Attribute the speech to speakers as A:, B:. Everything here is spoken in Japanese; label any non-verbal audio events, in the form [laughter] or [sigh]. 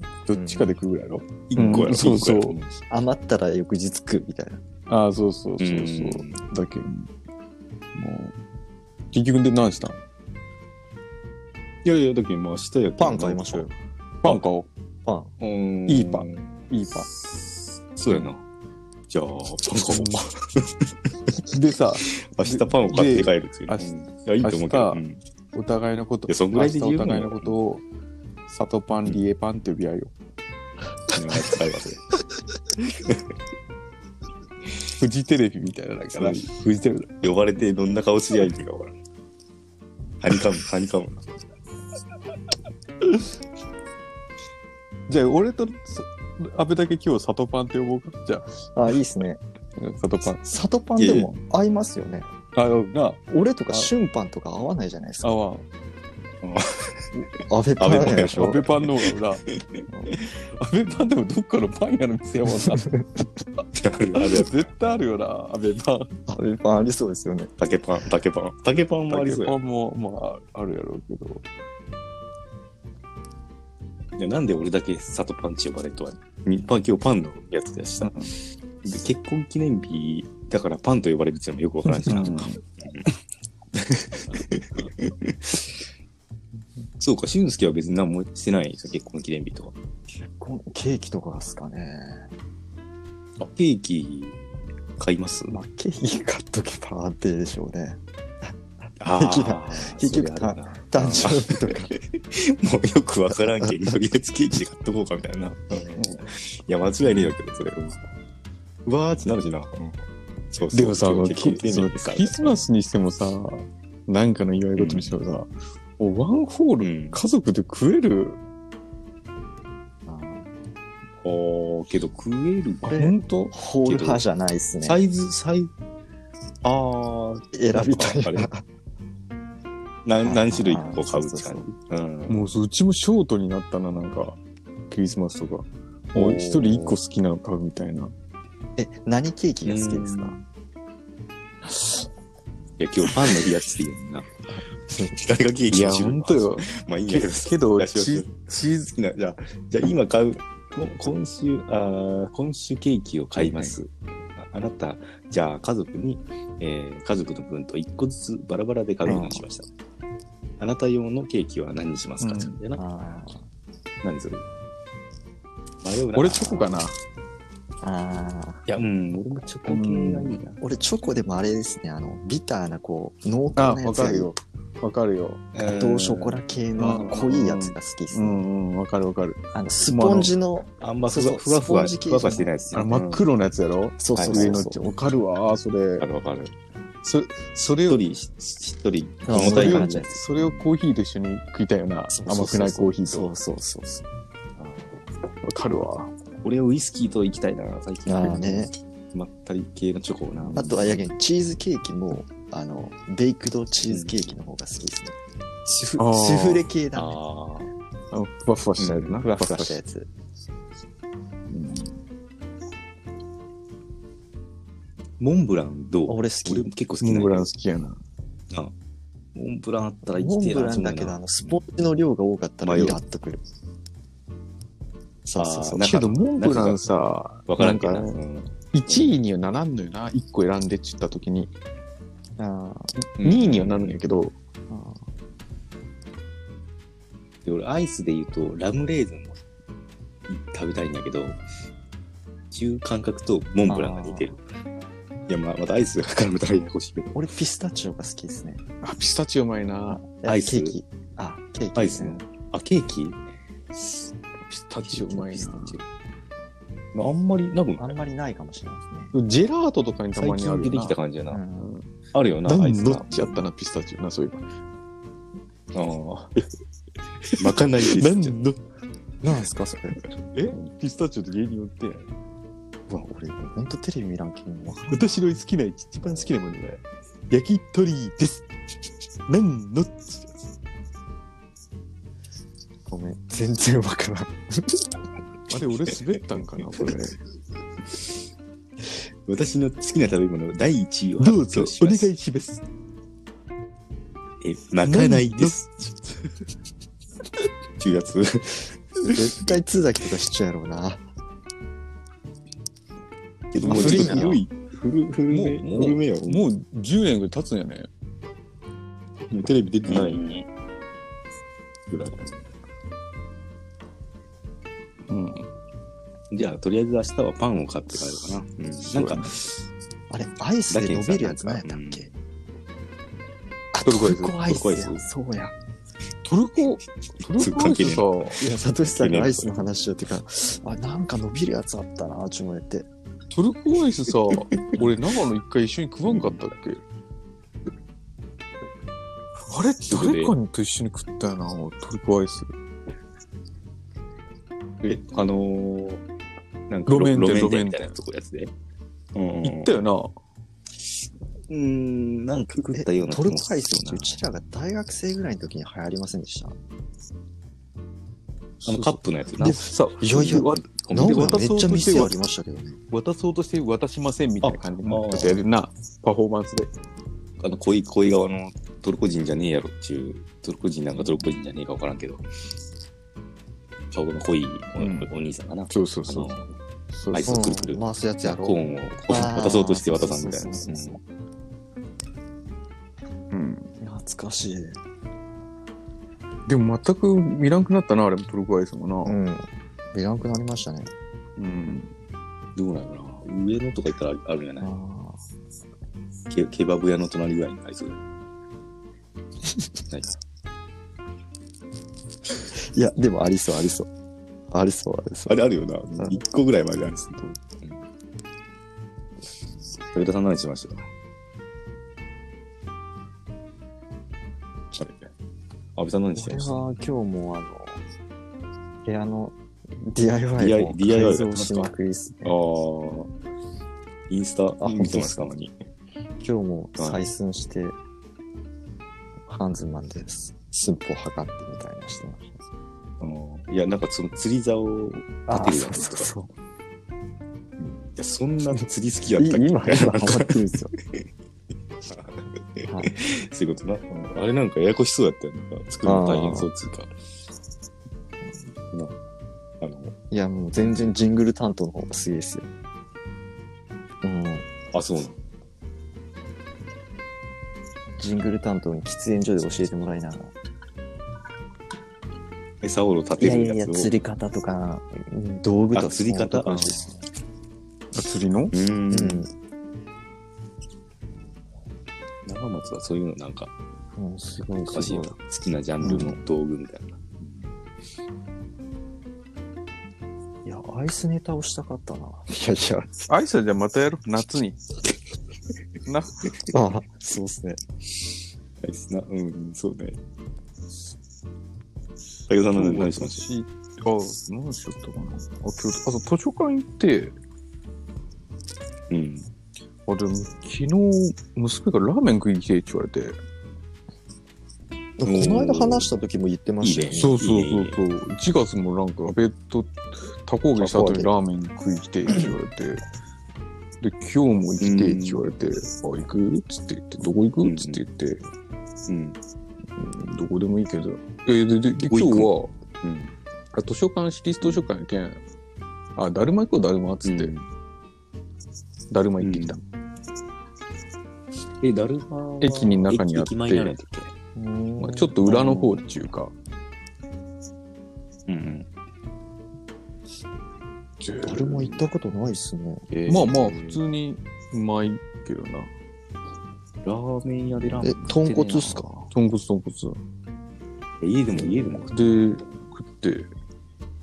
A: どっちかで食うやろ。
B: 一個や
A: うん
B: ろ、
A: そう
B: 一個やろ
A: そう
C: 余ったら翌日食うみたいな。
A: ああ、そうそうそうそう。
B: うん
A: だけど、もう、結局で何したん
B: いやいや、だけど、まあ、明日や
C: パン買いましょうよ。
A: パン買おう。
C: パン。
B: うーん。
A: いいパンいいパ
B: そうやな。じ [laughs] ゃあ、パン買おう。
A: ン。でさ、
B: 明日パンを買って帰るっていう。
A: で
B: うんいや、いいと思うけど。
A: 明
B: う
A: 日
B: ん
A: お互いのこと、
B: いやそんぐらいで
A: 明
B: 十
A: 日お
B: 分だ
A: 互い
B: よ
A: のことを、サトパン、リエパンって呼び合いよ。
B: 今使いますよ
A: フジテレビみたいなだから、
B: す
A: フジテレビだ。
B: 呼ばれてどんな顔すりゃいいっていうか [laughs] 分からん。はにかむ、はにかむ。
A: じゃあ、俺と、そ安倍だけ今日サトパンって呼ぼうか。じゃ
C: あ、いいっすね。
A: あ、サトパン。
C: サトパンでも合いますよね。
A: あの、が、
C: 俺とか
A: あ
C: 瞬パンとか合わないじゃないです
A: あ
C: か。
A: わん。
C: 安倍パン
B: 安倍パン
C: で
B: で
C: し
B: し
A: 安
C: ょ。
A: 倍パンの
B: [laughs]
A: 方が裏。安倍パンでもどっかのパン屋の店やもんな。
B: あれ
A: 絶対あるよな、安倍パン。
C: 安倍パンありそうですよね。
B: 竹パン、竹パン。竹パンもありそう
A: パンも、まあ、あるやろうけど。
B: や。いやなんで俺だけ里パンチ呼ばれるとは、みパン今日パンのやつでした。で結婚記念日だからパンと呼ばれるっていうのもよく分からんしな。そうか、俊介は別に何もしてないんですよ、結婚記念日とか。
C: こんケーキとかですかね。
B: あケーキ買います
C: まあ、ケーキ買っとけば安定でしょうね。
B: [laughs] あ
C: できな
B: ー
C: 結局
B: それあるな
C: 誕生日 [laughs] とか。
B: もうよくわからんけん、とりあえずケーキで買っとこうかみたいな。いや、間違いねえだけど、それ。うわーってなるしな。そうそう
A: でもさ、
B: 今日
A: 結
B: 結婚記
A: そ
B: 念
A: の
B: 日で
A: ク
B: さ
A: リスマスにしてもさ、なんかの祝い事にしてもさ、もうワンホー
B: う
A: ル
B: ん。
A: 家族で食える、
B: ああ、けど食える
A: あ
B: か
C: れ
A: ほんと
C: ホール派じゃないですね。
B: サイズ、サイズ。あー
C: 選びたい
B: な。
C: なん
B: 何、何種類
C: あー
B: こう買うって
C: そうそうそう
B: 感じ。うん。
A: もうそううちもショートになったな、なんか、クリスマスとか。も
B: お
A: う
B: ー
A: 一人一個好きなの買うみたいな。
C: え、何ケーキが好きですか
B: うんいや、今日パンの日やってていいよな。誰がケーキ
A: いや、
B: にしろ
A: ほんとよ。。
B: まあいいん
A: け
B: やけどさ
A: けど、
B: いやしようしよう
A: チチーズ、
B: 好きな、じゃあ、じゃあ今買う、こ今週、あー今週ケーキを買います。ああなた、じゃあ家族に、えー家族の分と1個ずつバラバラで買うようにしました。あなた用のケーキは何にしますか、
A: うん
B: って言うんだよな。
C: あー
B: 何それ迷うな。
A: 俺
B: い
A: チョコかな。
C: あー。
B: や、うん、俺もチョコ系がいいな。
C: 俺、チョコでもあれですね。あの、ビターな、こう、濃
A: あ、
C: 厚なや
A: わ
C: つ
A: か
C: が
A: るよ。わかるよ。
B: えー
C: ガトーショコラ系の濃いやつが好きです
A: う
C: ね。
A: んうん、わかるわかる。
C: あのスポンジの、
B: あんまふ
C: そ
B: わ
C: う
B: ふわふわ
C: スポンジ系
B: ふわふわしてないです
A: あ
B: よ
A: の
B: ね。
A: 真っ黒のやつやろ、
C: そうそう
B: はい
C: そ
A: 上
C: う
A: のっ
C: そ
A: て
C: う。
A: わかるわそれ
B: わかるわかる。し
A: そそれ
B: っと
A: を
B: り、ししっとり、
C: あ
B: 重たい
C: それ
B: 感
C: を
B: じ。
A: それをコーヒーと一緒に食いたいよな甘くないコーヒーと
C: そ
A: わ
C: うそうそうそう。
A: かるわ
B: 俺はウイスキーと行きたいな、最近。
C: あーね。
B: まったり系のチョコをな。
C: あとはやけん、チーズケーキも、あの、ベイクドチーズケーキの方が好きですね。シフ
A: あー
C: シフレ系だね。
B: ああ。
A: あのふわふわしたやつな。
C: ふわふわしたやつ。
B: モンブランどう
C: 俺好き
B: 俺も結構好きな
A: モン
B: ん
A: ブ
B: だ
A: ラン
B: け
A: 好きやな。
B: どなモンブランあったら生
C: モ
B: きて
C: ン
B: え
C: ブ
B: な
C: ランだけ
B: そ
C: ど、あ
B: んな
C: の、スポンジの量が多かったら
B: 迷う
C: イラっとくる。そうそうそう
B: あ。ー
A: けど、モンブランさ、
B: わからんけど
A: な
B: な。
A: んかね
B: うん
A: 1位にはならんのよな。1個選んでって言った時に。
C: あー
A: 2位にはなるんやけど、
C: あ
B: で俺アイスで言うとラムレーズンも食べたいんだけどっていう感覚とモンブランが似てるいやまあまたアイスが絡めたらややこしいけど
C: ー俺ピスタチオが好きですね。
A: あ、ピスタチオうまいな。
B: アイス
C: ケーキ。あ、ケーキ。
B: アイス
C: うん
B: あケーキ
A: ピスタチオうまい
B: ピス
A: な
B: タ。チオまああんまりなく
C: あ
B: ない
C: んまりないかもしれないですね。
A: ジェラートとかにたま
B: 最
A: にあ
B: 近
A: るよな。
B: 出てきた感じや
C: う
B: な。
C: ん
B: あるよな、
A: な
B: アイ
A: ん
B: ス
A: ど
B: な
A: っ。ちやったな、ピスタ [laughs] チオな、そういえば。
B: ああまかないです。
A: なんど、なんすか、それ。えピスタチオって芸人売ってんやん
C: うわ、俺、ほんとテレビ見らんけんわ。
A: 私の好きな、一番好きなものは、焼き鳥です。なんのっち
C: ごめん。全然わからん。
A: あれ、俺滑ったんかな、これ。
B: 私の好きな食べ物、第1位を発
A: どう
B: 表
A: ぞ、
B: し
A: お
B: ま
A: 願
B: す。
A: いします。
B: え、まかないです。10月。
C: 絶対通崎とかしちゃうやろうな。
B: けど
A: あ
B: もうちょっと
A: 古
B: 古い。古古め、
A: もう
B: 古めよ。も
A: もう10年ぐらい経つんやね。
B: うテレビ出て
A: な
B: ないいぐらい。
A: うん。
B: じゃあ、とりあえず明日はパンを買って帰ろうかな。うん、なんか、
C: あれ、アイスで伸びるやつ何やったっけあ、
B: ト
C: ト
B: ルコアイ
C: ル
B: ス
C: コアイス
B: トルコアイ
C: や。そうや。
A: トルコ、トルコアイスさ、
C: いや、サトシさんがアイスの話をってか、あ、なんか伸びるやつあったな、ちょっと待って。
A: トルコアイスさ、俺、長野一回一緒に食わんかったっけあれ誰かにと一緒に食ったよな、トルコアイス。
B: え、あのー、なんか
A: 路面店
B: 路面店み
A: 路面店
B: たいなとこやつで。うん
A: 行ったよな。
B: うん、なんか食ったような
C: え
B: 気
C: ト
B: も
C: ルコアイスってう
B: す
C: ちらが大学生ぐらいの時に流行りませんでした
B: るなあのカップのやつな
A: で。さ、
C: いやいや
A: わ
B: コン
C: な
B: ビニで
C: ん
A: なん
C: か
A: 渡
C: め
A: そ
C: っ
A: う
C: ちゃ
A: として
C: 店
A: は
C: ありましたけどね。
A: 渡そうとして渡しませんみたいな感じ
B: あ
A: の
B: あー
A: ことやるな、パフォーマンスで。
B: あの恋恋側のトルコ人じゃねえやろっちゅうトルコ人なんかトルコ人じゃねえか分からんけど顔の濃いお,、
A: うん
B: お兄さんかな
A: そうそう
B: あ
A: そう。そう
B: アイスくるくる
C: うん回すやつや
B: の
C: ろ。
B: コーンをこう
C: あー
B: 渡そうとして渡さんみたいな
C: そうそうそうそう
A: うん
C: 懐かしい。
A: でも全く見らんくなったな、あれもトルコアイスも
C: う
A: な。
C: ん。いらんくなりましたね。
A: うん。
B: うんどうなんやろな上野とか行ったらあるんじゃ
C: あ
B: ない
C: ー
B: ケケバブ屋の隣ぐらいにアイ [laughs] スないか
C: いや、でもありそう、ありそう。ありそう、ありそう。
B: あれあるよな、
C: ん
B: 一1個ぐらいまであるすと武田さん何しましたあれ安部さん何して
C: 俺
B: ました
C: は今日もあの、部屋の DIY を
B: DIY
C: 改造しまくりですね。
B: ああ。インスタ
C: あ
B: 見てますたまに。
C: 今日も採寸して、ハンズマンです。寸法測ってみたいなしてまし
B: うんいや、なんかその釣り竿を、い
C: た。
B: 立てるやつ
C: そうそうそう。
B: や、そんな釣り好きや
C: 今、
B: ったっけ
C: 今、
B: な
C: ハ
B: んか
C: マってるんですよ。はい
B: そういうことな。うんあれなんかややこしそうやったよ。なんか作るの大変そうっつうか。なあの、
C: [laughs] いや、もう全然ジングル担当の方がすげえですよ。うん。
B: あ、そうなの。
C: ジングル担当に喫煙所で教えてもらいながら。
B: 餌を立
C: い
B: て
C: やい
B: る
C: やい
B: や
C: や、
B: つを。
C: 釣り方とか、うん道具と
B: あ
C: か。
B: 釣り方
C: そういうとこですね
A: あ釣りの
B: うーん。
C: う
B: 長松はそういうのなんか、
C: ん。もうすごい、
B: おかしい
C: す
B: よ
C: ごい
B: な。好きなジャンルの道具みたいな。
C: いや、アイスネタをしたかったな。いやいや。
A: アイスはじゃあまたやろう、夏に。な、
C: ああ、そうですね。
B: アイスな、うん、そうね。武田さん何何しました
A: 私あ、何しよったかな。あ、今日、あと図書館行って、
B: うん。
A: ああ、でも、昨日、娘がラーメン食いに来てって言われて。
C: この間話した時も言ってましたよね。
B: いいね
A: そうそうそうそう。1月もなんか、ベッド、タコ揚げした後にラーメン食いに来てって言われて。で、今日も来てって言われて、あ、行くっつって言って、どこ行くっつって言って、
B: うん。
A: うんどこでもいいけど。え、で、で、で
B: どこ
A: 今日
B: 行く
A: は、
B: うん。
A: あ図書館、市立図書館やけん、あ、だるま行こう、だるまっつって、
B: うん
A: だるま行ってきた。
B: え、だるまは
A: 駅に中にあって
B: 駅駅前にあるんだっ
A: まあ、ちょっと裏の方っていうか、
B: けうん
C: 誰も行ったことないっすね。
B: うん。
A: まあまあ、普通にうまいけどな。
B: ラーメン屋でラーメン
C: え
B: 食ってねえな。
C: 豚骨っすか
A: 豚骨豚骨。
B: 家でも家でも食っ
A: で、食って、